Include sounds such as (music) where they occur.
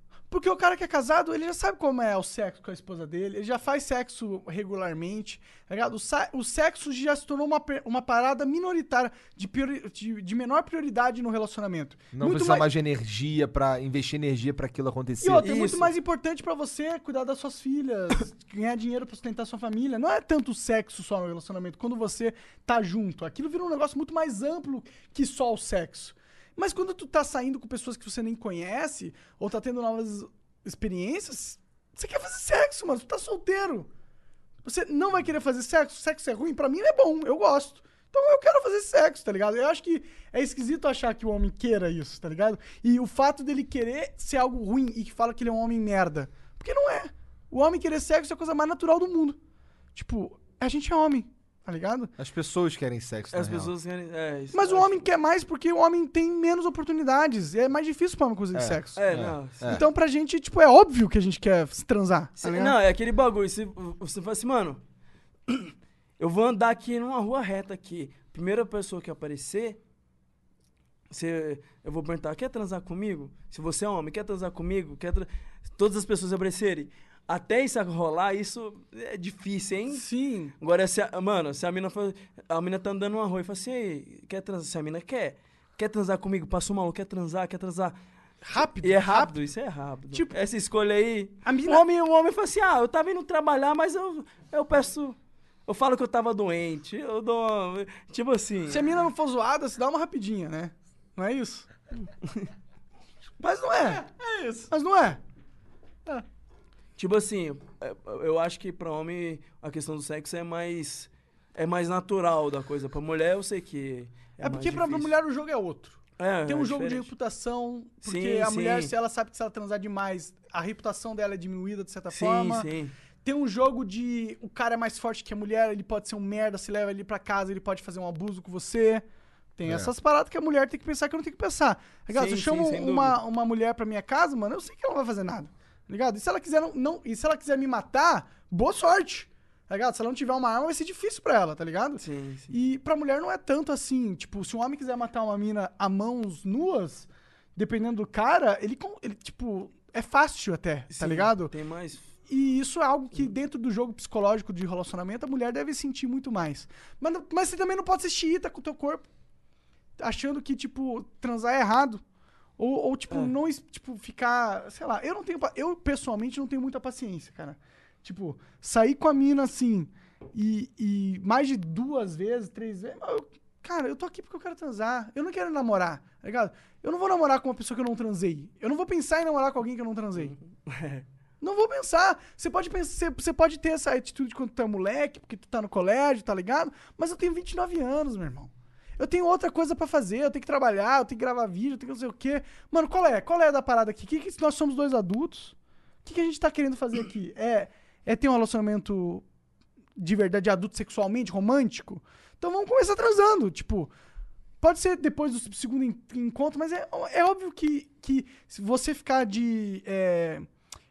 Porque o cara que é casado, ele já sabe como é o sexo com a esposa dele, ele já faz sexo regularmente, tá ligado? O, sa- o sexo já se tornou uma, pe- uma parada minoritária, de, priori- de, de menor prioridade no relacionamento. Não é muito precisa mais... mais... de energia pra. investir energia pra aquilo acontecer. E outra, é muito Isso. mais importante pra você cuidar das suas filhas, ganhar dinheiro pra sustentar sua família. Não é tanto o sexo só no relacionamento, quando você tá junto. Aquilo vira um negócio muito mais amplo que só o sexo. Mas quando tu tá saindo com pessoas que você nem conhece, ou tá tendo novas experiências, você quer fazer sexo, mano. Tu tá solteiro. Você não vai querer fazer sexo? Sexo é ruim? Pra mim é bom, eu gosto. Então eu quero fazer sexo, tá ligado? Eu acho que é esquisito achar que o homem queira isso, tá ligado? E o fato dele querer ser algo ruim e que fala que ele é um homem merda. Porque não é. O homem querer sexo é a coisa mais natural do mundo. Tipo, a gente é homem, tá ligado? As pessoas querem sexo, As na real. pessoas querem. É, isso Mas eu o acho- homem quer mais porque o homem tem menos oportunidades. É mais difícil pro homem conseguir sexo. É, não. sim. Então pra gente, tipo, é óbvio que a gente quer se transar. Cê- tá ligado? não, é aquele bagulho. Você, você fala assim, mano, (clears throat) eu vou andar aqui numa rua reta aqui. Primeira pessoa que aparecer, você, eu vou perguntar, quer transar comigo? Se você é homem, quer transar comigo? Quer tra- Todas as pessoas aparecerem. Até isso rolar, isso é difícil, hein? Sim. Agora, se a, mano, se a mina, fa- a mina tá andando numa rua e fala assim, "Ei, quer transar? Se a mina quer, quer transar comigo? Passa um maluco, quer transar, quer transar. Rápido. E é rápido, isso é rápido. Tipo- Tipo, essa escolha aí. A mina- O homem, o homem fala assim: ah, eu tava indo trabalhar, mas eu, eu peço. Eu falo que eu tava doente. Eu dou. uma- Tipo assim. Se a mina não for zoada, se dá uma rapidinha, né? Não é (laughs) isso? Mas não é. É, isso. Mas não é. Tipo assim, é, eu acho que pra homem a questão do sexo é mais. É mais natural da coisa. Pra mulher eu sei que. É, mais porque pra difícil. mulher o jogo é outro. É, Tem um é jogo de diferente. reputação, porque Sim, a sim. mulher, se ela sabe que se ela transar demais, a reputação dela é diminuída de certa Sim, forma. sim. Tem um jogo de o cara é mais forte que a mulher, ele pode ser um merda, se leva ele pra casa, ele pode fazer um abuso com você. Tem essas paradas que a mulher tem que pensar que eu não tenho que pensar. Tá ligado? Sim, se eu chamo sim, sem uma, uma mulher pra minha casa, mano, eu sei que ela não vai fazer nada. tá Ligado? E se ela quiser não, não- e se ela quiser me matar, boa sorte. Tá ligado? Se ela não tiver uma arma, vai ser difícil pra ela, tá ligado? Sim, sim. E pra mulher não é tanto assim. Tipo, se um homem quiser matar uma mina a mãos nuas, dependendo do cara, ele, com- ele tipo, é fácil até, tá Sim, ligado? Tem mais. E isso é algo que, dentro do jogo psicológico de relacionamento, a mulher deve sentir muito mais. Mas, não- mas você também não pode ser xiita com o teu corpo, achando que, tipo, transar é errado. Ou, ou, tipo, É. não es- tipo, ficar. Sei lá, eu não tenho. pa- Eu, pessoalmente, não tenho muita paciência, cara. Tipo, sair com a mina assim e, e mais de duas vezes, três vezes. mas eu- cara, eu tô aqui porque eu quero transar. Eu não quero namorar, tá ligado? Eu não vou namorar com uma pessoa que eu não transei. Eu não vou pensar em namorar com alguém que eu não transei. Não vou pensar. Você pode pensar, você- você pode ter essa atitude quando tu é moleque, porque tu tá no colégio, tá ligado? Mas eu tenho 29 anos, meu irmão. Eu tenho outra coisa pra fazer, eu tenho que trabalhar, eu tenho que gravar vídeo, eu tenho que não sei o quê. Mano, qual é? Qual é da parada aqui? Que, que nós somos dois adultos? O que, que a gente tá querendo fazer aqui? É, é ter um relacionamento de verdade adulto sexualmente, romântico? Então vamos começar transando, tipo. Pode ser depois do segundo en- encontro, mas é, é óbvio que, que se você ficar de. é,